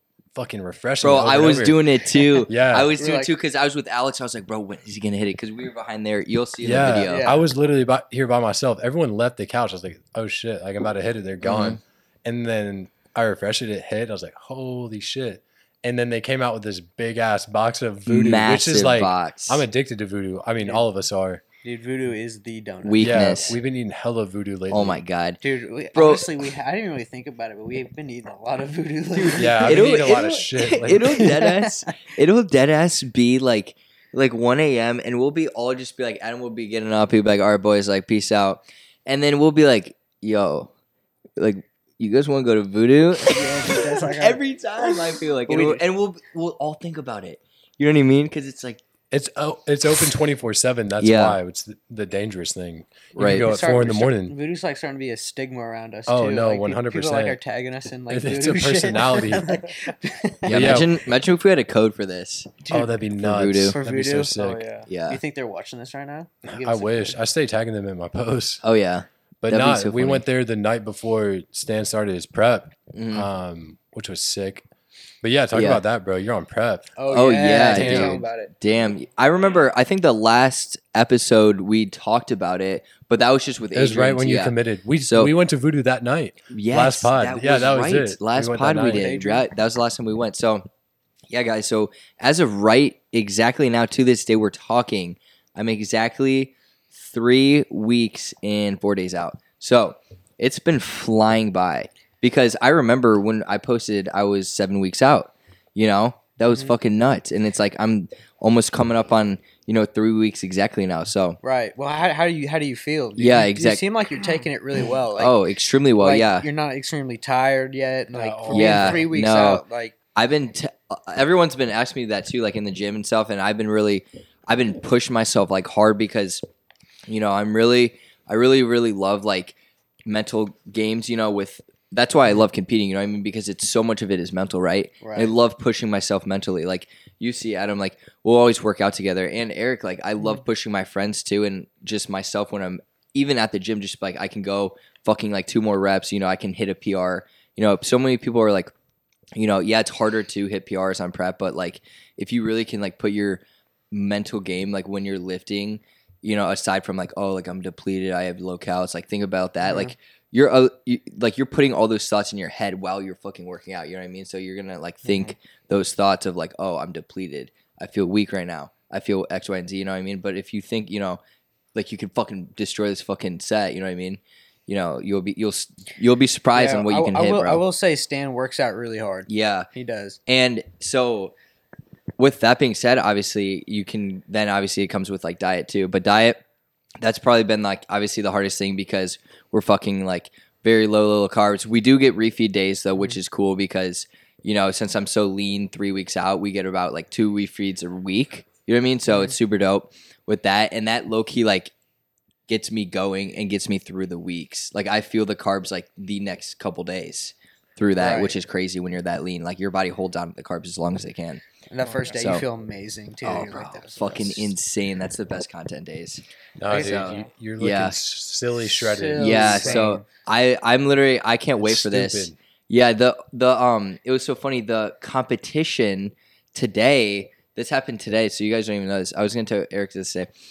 fucking refreshing. Bro, it over I and was over. doing it too. Yeah, I was You're doing it like- too because I was with Alex. I was like, bro, when is he gonna hit it? Because we were behind there. You'll see in Yeah. the video. Yeah. I was literally by, here by myself. Everyone left the couch. I was like, oh shit, like I'm about to hit it. They're gone. Mm-hmm. And then I refreshed it. It hit. I was like, holy shit. And then they came out with this big ass box of voodoo, Massive which is like, box. I'm addicted to voodoo. I mean, all of us are. Dude, voodoo is the donut. We- Weakness. Yeah, we've been eating hella voodoo lately. oh my god. Dude, we, Bro. honestly, we I didn't really think about it, but we've been eating a lot of voodoo lately. Yeah, I've been eating a lot of shit lately. It'll dead ass. It'll dead ass be like like 1 a.m. and we'll be all just be like Adam will be getting up. He'll be like, all right, boys, like peace out. And then we'll be like, yo, like you guys want to go to voodoo? Yeah, dude, that's like our- Every time I feel like, But and we we'll, do- and we'll we'll all think about it. You know what I mean? Because it's like It's oh, it's open 24 seven. That's Yeah. why it's the, the dangerous thing. You can Right. go It's at starting- four in the it's morning. starting- Voodoo's like starting to be a stigma around us. Oh, too. no, like, pe- 100%. People like are tagging us in like It's- voodoo it's a shit. personality. Like, yeah, Yeah. Imagine imagine if we had a code for this. oh, dude, that'd be voodoo. nuts. For That'd be so voodoo? sick. Oh yeah. Yeah. you think they're watching this right now? Give I us a- wish. I stay tagging them in my posts. Oh yeah. But That'd be not. so we funny. went there the night before Stan started his prep, Mhm. um, which was sick. But yeah, talk Yeah. about that, bro. You're on prep. Oh, Oh, yeah, yeah, dude. tell me about it. Damn. I remember I think the last episode we talked about it, but that was just with It was right Adrian's, when you yeah. committed. We So- we went to Voodoo that night. Yes, Last pod. Yeah, that was right. it. Last We went pod that we night. did. Right. That was the last time we went. So, yeah, guys. So, as of right, exactly now to this day, we're talking. I'm exactly three weeks and four days out. So, it's been flying by because I remember when I posted, I was seven weeks out. You know, that Mm-hmm. was fucking nuts. And it's like, I'm almost coming up on, you know, three weeks exactly now. So, Right. Well, how, how do you how do you feel? You- Yeah, you- exact- You seem like you're taking it really well. Like, oh, extremely well. like, yeah. You're not extremely tired yet. and, Like No. for being Yeah, three weeks no. out. Like I've been t- uh, everyone's been asking me that too, like in the gym and stuff, and I've been really, I've been pushing myself like hard because, you know, I'm really, I really, really love like mental games. You know, with that's why I love competing. You know, what I mean, because it's so much of it is mental, right? Right. I love pushing myself mentally. Like you see, Adam, like we'll always work out together, and Eric, like I love pushing my friends too, and just myself when I'm even at the gym, just like I can go fucking like two more reps. You know, I can hit a PR. You know, so many people are like you know, yeah, it's harder to hit PRs on prep, but like if you really can like put your mental game like when you're lifting, you know, aside from like oh like I'm depleted, I have low calories, like think about that. Mhm. Like you're uh, you, like you're putting all those thoughts in your head while you're fucking working out. You know what I mean? So you're gonna like Mm-hmm. think those thoughts of like oh I'm depleted, I feel weak right now, I feel X Y and Z. You know what I mean? But if you think you know, like you could fucking destroy this fucking set. You know what I mean? You know you'll be you'll s- you'll be surprised yeah, on what you I- can I hit, will, bro. I will say Stan works out really hard. yeah. He does. And so, with that being said, obviously you can then obviously it comes with like diet too. But diet, that's probably been like obviously the hardest thing because we're fucking like very low little carbs. We do get refeed days though, which is cool because you know since I'm so lean, three weeks out, we get about like two refeeds a week. You know what I mean? So it's super dope with that, and that low key like gets me going and gets me through the weeks. Like I feel the carbs like the next couple days through that, Right. which is crazy when you're that lean. Like your body holds on to the carbs as long as it can. And that first day, So- you feel amazing too. oh, You're bro, like, that was the fucking best. insane. That's the best content days. No, dude, so- you, you're looking yeah. silly shredded. Silly yeah, insane. so I I'm literally I can't wait for this. Stupid. Yeah, the the um it was so funny the competition today. This happened today, so you guys don't even know this. I was going to tell Eric this today.